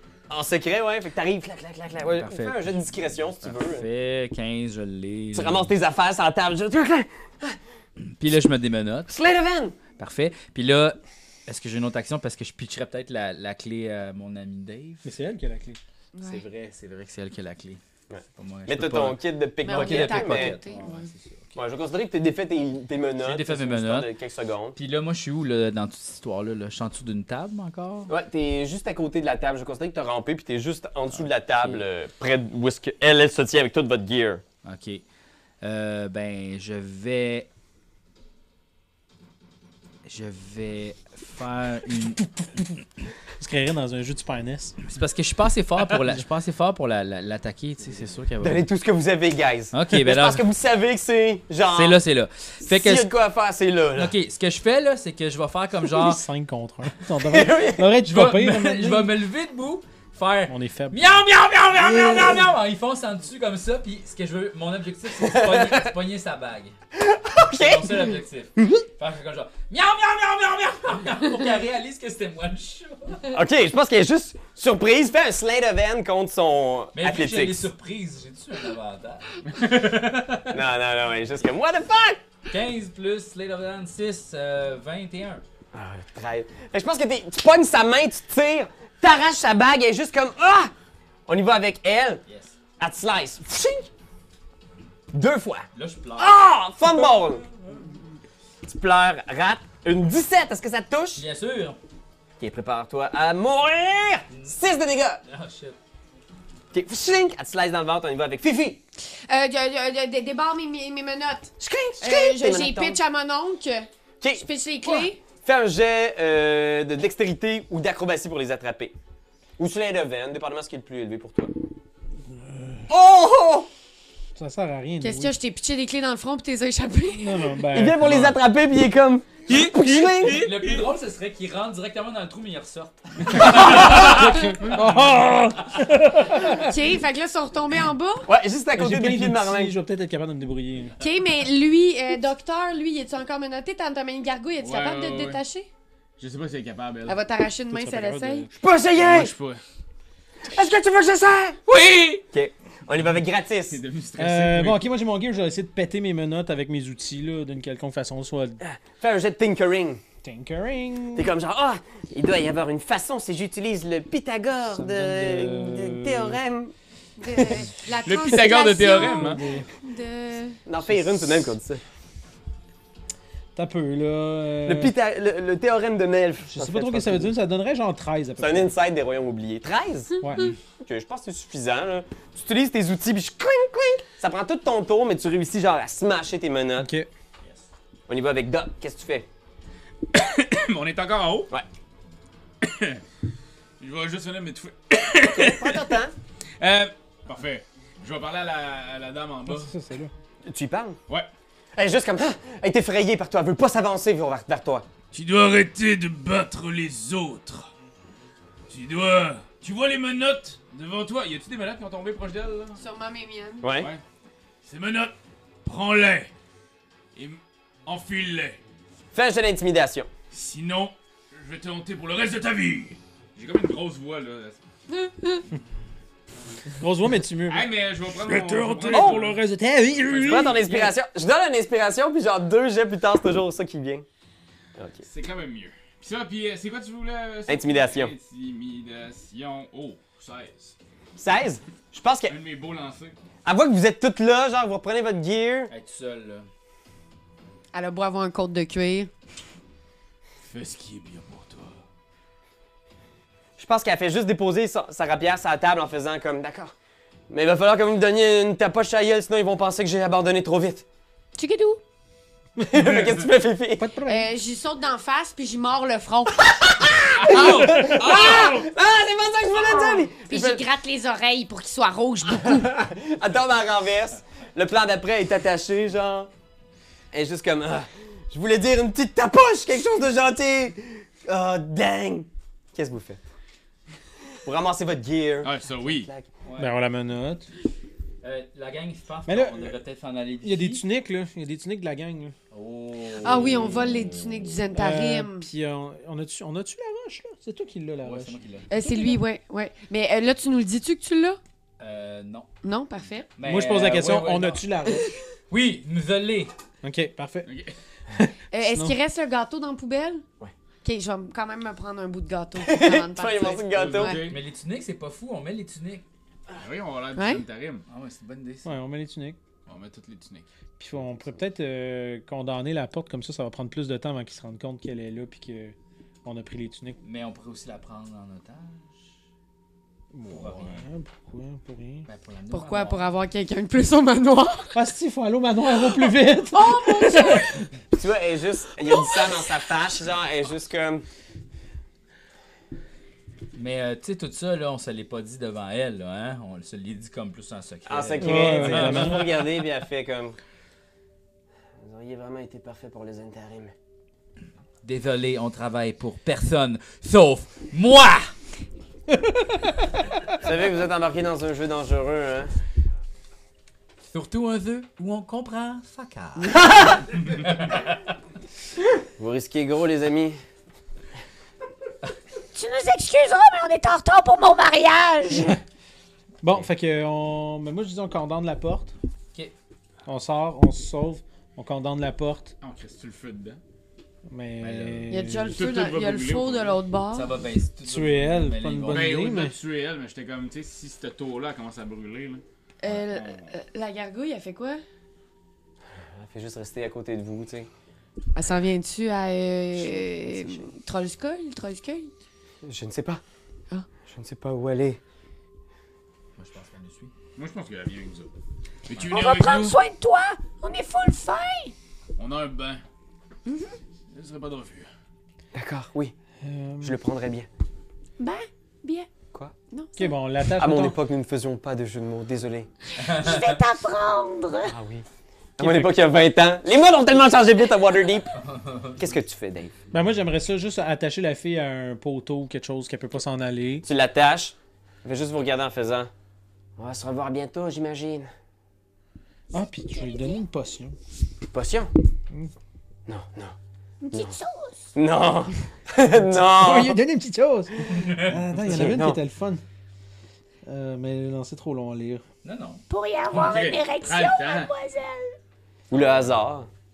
la... En secret, ouais, fait que t'arrives, clac, clac, clac, clac. Ouais, Parfait. fais un jeu de discrétion si tu veux. Fait 15, je l'ai. Tu ramasses tes affaires sur la table, juste clac, clac, Puis là, je me démenote. Slay the van! Parfait. Puis là, est-ce que j'ai une autre action? Parce que je pitcherais peut-être la, la clé à mon ami Dave. Mais c'est elle qui a la clé. C'est vrai, c'est vrai que c'est elle qui a la clé. Ouais. C'est pas moi, je Mais peux t'as pas- ton kit de Mais on Ok, est la pickpocket. à pickpocket. côté. Ouais, ouais. c'est ça, ok. Ouais, je vais considérer que t'as défait tes, tes menottes. J'ai défait c'est mes une histoire menottes. de quelques secondes. Puis là, moi, je suis où là, dans toute cette histoire-là? là? Je suis en dessous d'une table encore? Ouais, t'es juste à côté de la table. Je considère que t'as rampé, puis t'es juste en dessous de la table, euh, près de où est-ce que elle, elle se tient avec toute votre gear. Ok. Euh, ben, je vais. Je vais faire une. Tu créerais dans un jeu du Super NES. C'est parce que je suis pas assez fort pour la. Je suis pas assez fort pour la- la- l'attaquer, tu sais, c'est sûr qu'elle va. Donnez tout ce que vous avez, guys. Ok, Mais ben je là. pense que vous savez que c'est genre. C'est là, c'est là. Fait S'il que. y a de quoi à faire, c'est là. là. Ok, ce que je fais là, c'est que je vais faire comme genre. 5 contre 1. On devrait, on devrait être Je pas vais, pire, me, je vais me lever debout, faire. On est faible. Miaou, miaou, miaou, miaou, miaou, miaou, miaou. Alors, Ils foncent en dessus comme ça, puis ce que je veux, mon objectif, c'est de pogner- de pogner sa bague. C'est mon seul objectif. Mm-hmm. Faire comme genre. Miaou, miaou, miaou, miaou, miaou, miaou, pour qu'elle réalise que c'était moi le chat. Ok, je pense qu'elle est juste surprise, fait un slide of hand contre son Mais vu que j'ai des athlétique. surprises, j'ai-tu un avantage? Non, non, non, elle est juste comme What the fuck! 15 plus Slate of the Hand 6, euh, 21. Ah, traîne. Fait que je pense que t'es- tu pognes sa main, tu tires, t'arraches sa bague, elle est juste comme Ah! On y va avec elle, Yes. elle te slice. Pshing! Deux fois. Là, je pleure. Ah! Fumble! tu pleures, rate. Une 17, est-ce que ça te touche? Bien sûr. Ok, prépare-toi à mourir! 6 de dégâts! Oh shit. Ok, pshing! Elle te slice dans le ventre, on y va avec Fifi! Euh, je- je- je dé- débarre mes, mes, mes menottes. Shkling, Euh, shkling! je- Tes j'ai monotones. pitch à mon oncle. Ok, Je pitch les clés. Fais un jet euh, de dextérité ou d'acrobatie pour les attraper. Ou slide of hand, dépendamment ce qui est le plus élevé pour toi. Oh! oh! Ça sert à rien. Qu'est-ce que Louis. je t'ai pitché des clés dans le front pis t'es échappé? Non, non, ben, Il vient pour les attraper, puis il est comme. Shling! Le plus drôle, ce serait qu'ils rentrent directement dans le trou, mais ils ressortent. Ah! OK, fait que là, ils sont retombés en bas. Ouais, juste à J'ai côté plein des pieds de d'outils, Marlin. Je vais peut-être être capable de me débrouiller. OK, mais lui, euh, docteur, lui, est tu encore menotté? T'as t'as mis une gargouille, est tu Ouais, capable de ouais, te ouais. détacher? Je sais pas si elle est capable, elle. Ah Elle bah, va t'arracher une main Tu si seras elle pas capable essaye. de- Je peux Moi, essayer! je suis pas. Est-ce que tu veux que j'essaie? Oui! Ok, on y va avec gratis. C'est devenu stressé. Euh, oui. bon, ok, moi j'ai mon game, je vais essayer de péter mes menottes avec mes outils là, d'une quelconque façon, soit le Fais un jet de tinkering. T'es tinkering. comme genre, ah, il doit y avoir une façon si j'utilise le Pythagore Ça me de... donne de de- théorème. De- Euh, la Le Pythagore de théorème, hein. De... Non, fais une, c'est même qu'on dit ça. T'as peu là. euh, Le, Pytha- le, le théorème de Nelf. Je en sais fait, pas trop ce que ça veut dire, ça donnerait genre 13 à peu C'est un Mm. près. insight des royaumes oubliés. 13? Ouais. Ok, je pense que c'est suffisant. Là. Tu utilises tes outils, puis je clink, clink. Ça prend tout ton tour, mais tu réussis genre à smasher tes menottes. Ok. On y va avec Doc. Qu'est-ce que tu fais? Mais On est encore en haut? Ouais. Je vais juste venir m'étouffer. Prends ton temps. Euh, parfait. Je vais parler à la, à la dame en bas. Ouais, C'est ça, c'est là. Tu y parles? Ouais. Elle est juste comme ah, Elle est effrayée par toi. Elle veut pas s'avancer vers, vers toi. Tu dois arrêter de battre les autres. Tu dois. Tu vois les menottes devant toi? Y a-tu des menottes qui ont tombé proche d'elle, là? Sûrement mes miennes. Ouais. Ouais. Ces menottes, prends-les. Et m- enfile-les. Fais un jeu d'intimidation. Sinon, je vais te hanter pour le reste de ta vie. J'ai comme une grosse voix, là. Grosse voix, mais tu mûres. Hey, mais euh, je vais prendre. mon- Je vais prendre Oh! pour le reste. de ta vie. Prends ton inspiration. Je donne une inspiration, puis genre deux jets plus tard, c'est toujours ça qui vient. Ok. C'est quand même mieux. Pis ça, pis euh, c'est quoi tu voulais euh, ça? Intimidation. Intimidation. Oh, 16. 16. Je pense que. Un de mes beaux lancers. À voit que vous êtes toutes là, genre, vous reprenez votre gear. Être seul, là. Elle a beau avoir un côte de cuir. Fais ce qui est bien pour toi. Je pense qu'elle fait juste déposer sa, sa rapière sur la table en faisant comme d'accord. Mais il va falloir que vous me donniez une tapoche à gueule, sinon ils vont penser que j'ai abandonné trop vite. Tchikidou! Mais qu'est-ce que tu fais, Fifi? Pas de problème. Euh, j'y saute d'en face puis j'y mords le front. Ah! Ah! Ah, c'est pas ça que je voulais dire! puis Je j'y vais- gratte les oreilles pour qu'ils soient rouges. Elle tombe en renverse. Le plan d'après est attaché, genre. Elle est juste comme. Ah, je voulais dire une petite tapoche, quelque chose de gentil. Oh, dang! Qu'est-ce que vous faites? Vous ramassez votre gear. Ah, ça oui. Ben, on la menotte. Euh, la gang, je pense Mais là, qu'on devrait peut-être s'en aller d'ici. Il y a des tuniques, là. Il y a des tuniques de la gang, là. Oh. ah oui, on vole les tuniques du Euh, Zentarim. Puis, euh, on a-tu on a-tu la roche, là C'est toi qui l'as, la Ouais, roche. c'est moi qui l'ai. Euh, c'est lui, ouais, ouais. Mais euh, là, tu nous le dis-tu que tu l'as? Euh, non. Non, parfait. Mais, moi, je pose la euh, question ouais, ouais, on non. a-tu la roche Oui, nous allons. Ok, parfait. Euh, est-ce Sinon- qu'il reste le gâteau dans la poubelle? Ouais. Ok, je vais m- quand même me prendre un bout de gâteau avant de Tu vas y partir. manger le gâteau. Ouais. Ok. Mais les tuniques, c'est pas fou, on met les tuniques. Ah Oui, on va l'air Ouais. du Santarim. Ah ouais, c'est une bonne idée. ça. Ouais, on met les tuniques. On met toutes les tuniques. Puis on pourrait peut-être euh, condamner la porte comme ça, ça va prendre plus de temps avant qu'ils se rendent compte qu'elle est là puis que on a pris les tuniques. Mais on pourrait aussi la prendre en otage. Ouais, pourquoi? Pour rien. Ben, pour l'amener au Pourquoi? manoir. Pour avoir quelqu'un de plus au manoir. Parce qu'il faut aller au manoir au plus vite. Oh! Tu vois, elle est juste. Il y a du sang dans sa tâche, genre, elle est juste comme. Mais euh, tu sais, tout ça, là, on se l'est pas dit devant elle, là, hein? On se l'est dit comme plus en secret. En secret, Ouais, tu sais, ouais, elle m'a ouais. juste regardé, puis elle fait comme. Vous auriez vraiment été parfait pour les intérims. Désolé, on travaille pour personne, sauf moi! Vous savez que vous êtes embarqué dans un jeu dangereux, hein? Surtout un jeu où on comprend sa carte. Vous risquez gros, les amis. Tu nous excuseras, mais on est en retard pour mon mariage. Bon, fait que on. Mais moi je dis on condamne la porte. Ok. On sort, on se sauve, on condamne la porte. Ah, Christ, tu le feu dedans. Mais. Mais Ben, là- Il y a déjà le Tout, feu, tout dans- va il y a le brûler au four de complet. l'autre bord. Ça va bien. c'est tout- Tuer elle, Mais pas une là, ils vont- bonne- Ben, idée, au-delà mais- de tuer elle, mais j'étais comme, tu sais, si cette tour-là elle commence à brûler, là. Euh, euh, la gargouille, elle fait quoi? Elle fait juste rester à côté de vous, tu sais. Elle s'en vient-tu à euh, C'est chaud. Trollskull? Trollskull? Je ne sais pas. Ah. Je ne sais pas où aller. Moi, je pense qu'on nous suit. Moi, je pense qu'elle vient avec nous autres. Mais tu On viens va avec prendre nous? soin de toi. On est full fin. On a un bain. Ce serait pas de refus. D'accord, oui. Euh, Je le prendrai bien. Ben, bien. Quoi? Non. ça Ok, bon, on l'attache. À mon mettons. époque, nous ne faisions pas de jeux de mots, désolé. Je vais t'apprendre. Ah oui. À mon époque, il y a 20 ans, les modes ont tellement changé vite à Waterdeep. Qu'est-ce que tu fais, Dave? Ben moi j'aimerais ça juste attacher la fille à un poteau ou quelque chose qu'elle peut pas s'en aller. Tu l'attaches. Je vais juste vous regarder en faisant. On va se revoir bientôt, j'imagine. Ah, puis je vais lui donner une potion. Potion? Non, non. Une petite sauce. Non! Oh, il non! a donné une petite chose! Ah, non, il y en Tiens, avait une non. qui était le fun. Euh, mais non, c'est trop long à lire. Non, non. Pour y avoir Ok, une érection, prends le temps. mademoiselle. Ou le hasard.